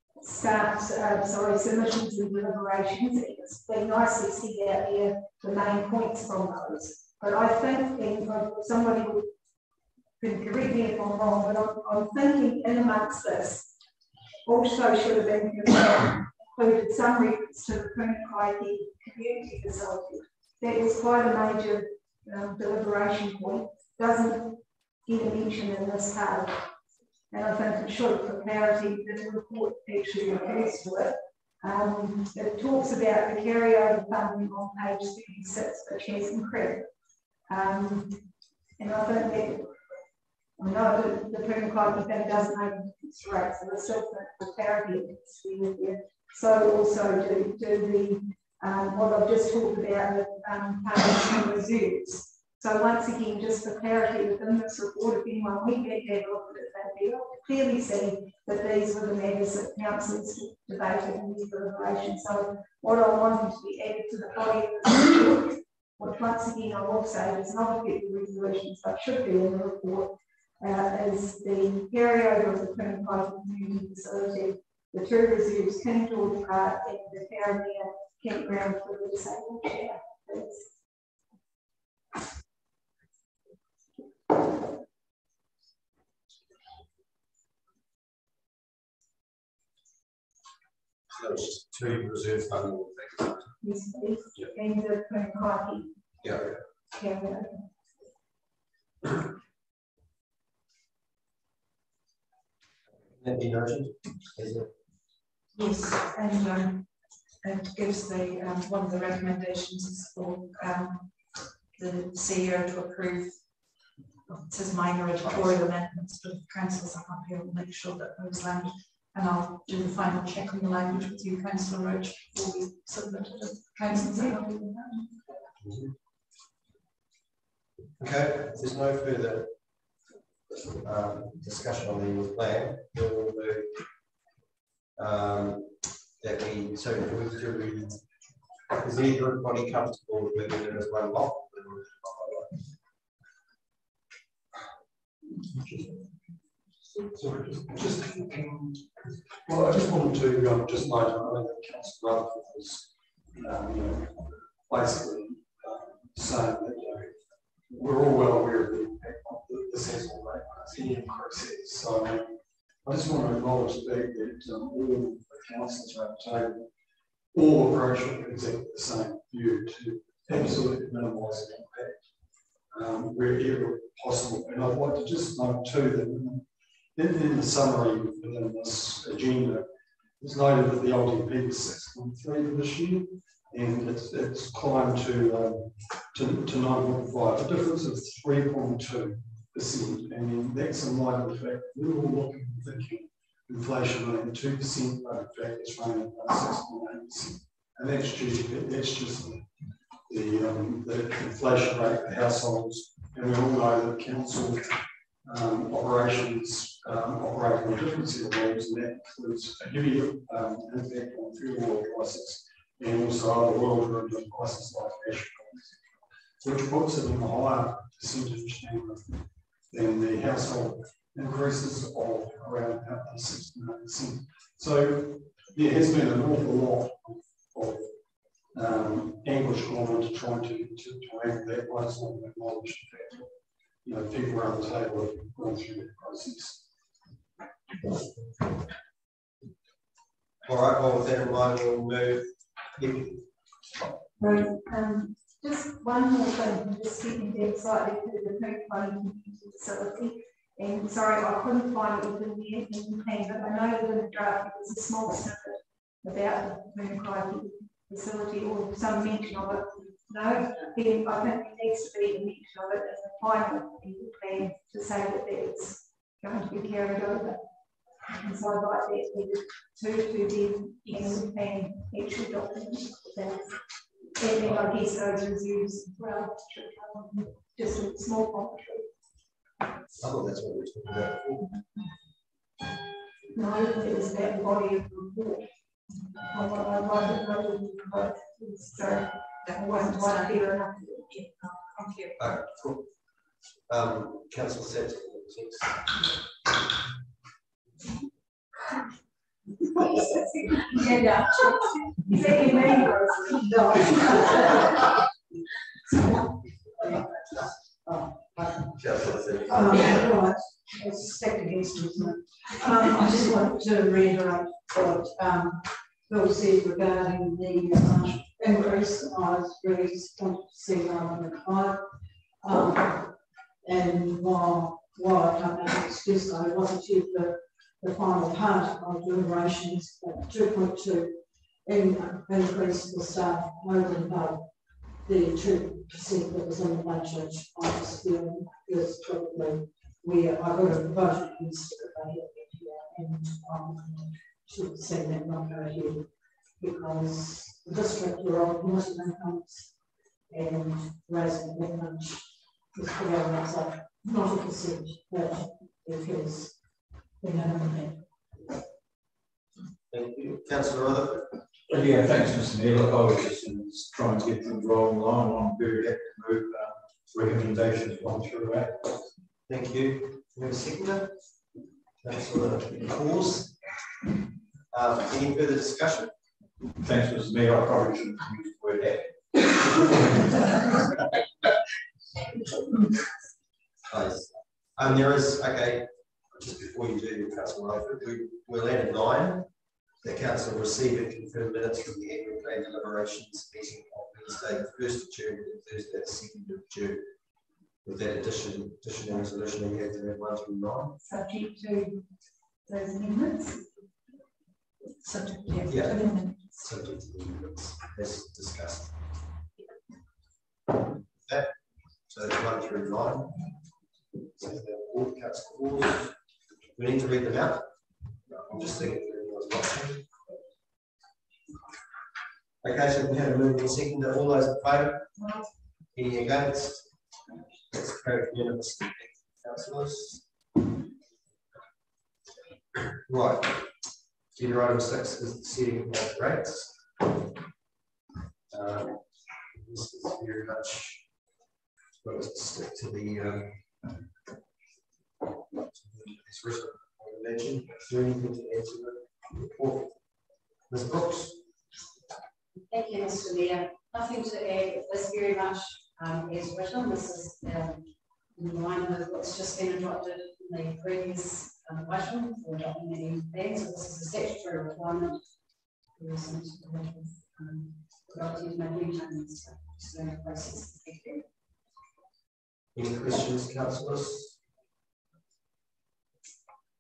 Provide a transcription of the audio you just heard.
start, uh, sorry, submissions and deliberations. It's they nicely see out there the main points from those. But I think, uh, somebody would correct me if I'm wrong, but I'm, I'm thinking in amongst this, also should have been included some reference to the Punakaiki community facility. That was quite a major um, deliberation point, doesn't get a mention in this part. And I think it should, for clarity, that the report actually refers to it. Um, it talks about the carryover funding on page thirty-six, which has increased. Um, and I think that, I know that the Premier Climate thing doesn't make difference to rates, so I still think for clarity, it's. So also do, do the um, what I've just talked about with um, paying reserves. So once again, just for clarity within this report, if anyone we get there look at it, to clearly see that these were the matters that councillors debated in the deliberation. So what I wanted to be added to the body of this report, which once again I will say does not affect the resolutions, but should be in the report, uh, is the carryover of the Twin Community Facility, the two reserves, George Park and the Caribbean campground for the disabled chair. Please. So it's two reserve funding things. Yes, please. And the Yeah. carryover. That be noted, is it? Yes, and um, it gives the, um, one of the recommendations is for um, the CEO to approve. It says minor editorial amendments, but if councillors are happy, I'll make sure that those land. And I'll do the final check on the language with you, councillor Roche, before we submit it to councillors. are happy with that. Okay, there's no further um, discussion on the plan, we'll move um, that we, so do, we- is everybody comfortable with it as one block? Sorry, just, well, I just wanted to, um, just note, I know that Councillor Rutherford was, um, you know, basically, um, saying that, you know, we're all well aware of the impact of senior process. So I just want to acknowledge the fact that um, all the councillors around the table all approach with exactly the same view to absolutely minimise the impact um, wherever possible. And I'd like to just note too that in, in the summary within this agenda, it's noted that the LDP is 6.3 this year and it's, it's climbed to, um, to, to 9.5, a difference of 3.2 percent and that's in light of the fact we're all looking and thinking inflation running two percent, but in fact it's running six point eight percent, and that's due to, that's just the, the, um, the inflation rate for households, and we all know that council um, operations um, operate on different set of and that includes a heavy um, impact on fuel oil prices and also other oil derivative prices like ash prices, which puts it in a higher percentage than than the household increases of around about 69%. So there has been an awful lot of um, anguish gone into trying to, to, to angle that. I just want to acknowledge the fact that you know, people around the table have gone through that process. All right, well, with that in mind, we'll move. Right, um, just one more thing, just skipping back slightly to the Perth Planning Community Facility. And sorry, I couldn't find it within the plan, but I know within the draft, there's a small snippet about the Perth facility or some mention of it. No, then I think there needs to be a mention of it as a final plan to say that it's going to be carried over. And so I'd like that to, to be in and actually document that. And then I guess those reviews as well, should come, just a small commentary. I thought that's what we were talking about. No, it was about the body of the report. I want, I want to know the vote, so that wasn't quite clear enough. Thank you. All right, cool. Um, council said. Yeah, your main person? Councillor. Um, it's second against? Um, I just want to reiterate what, um, Bill said regarding the, uh, increase. I was really disappointed to see rather than five. Um, and while, while I can't make an excuse, I wasn't here for the final part of deliberations, point two in, increase for staff over and above the two percent that was in the budget, I just feel is probably where I would have voted against it if I had been here, and should have seen that not go ahead because the district were on limited incomes and raising that much that's like not a consent, but it is. Thank you. Councillor Rutherford. Well, yeah, thanks, Mr. Mayor. I was just trying to get things rolling along. I'm very happy to move uh, recommendations one through that. Thank you. We have a seconder. Councillor Pause. Um, any further discussion? Thanks, Mr. Mayor. I probably shouldn't use the word happy. Nice. Um, there is, okay, just before you do, Councillor Rutherford, we, we'll add a nine. The council will receive and confirm minutes from the annual plan deliberations meeting on Wednesday, the first of June, and Thursday, the second of June. With that addition, additional resolution, we have to have one through nine. Subject to those amendments. Subject, yeah. Yeah. to amendment. subject to the amendments as discussed. That, so it's one through nine. So all council rules. We need to read them out. I'm just thinking. Okay, so we have a moving second, all those in favour? Any against? That's carried unanimously. Councillors. Right. Agenda item six is the setting of rates. Um, This is very much, well, let's stick to the, um, this written, I imagine, is there anything to add the report? Ms. Brooks? Thank you, Mr. Mayor. Nothing to add, this very much um, is written. This is um, in line with what's just been adopted in the previous um, item for adopting the plan. So this is a statutory requirement. There isn't a of um, ability to make any changes the process. Thank you. Any questions, councillors?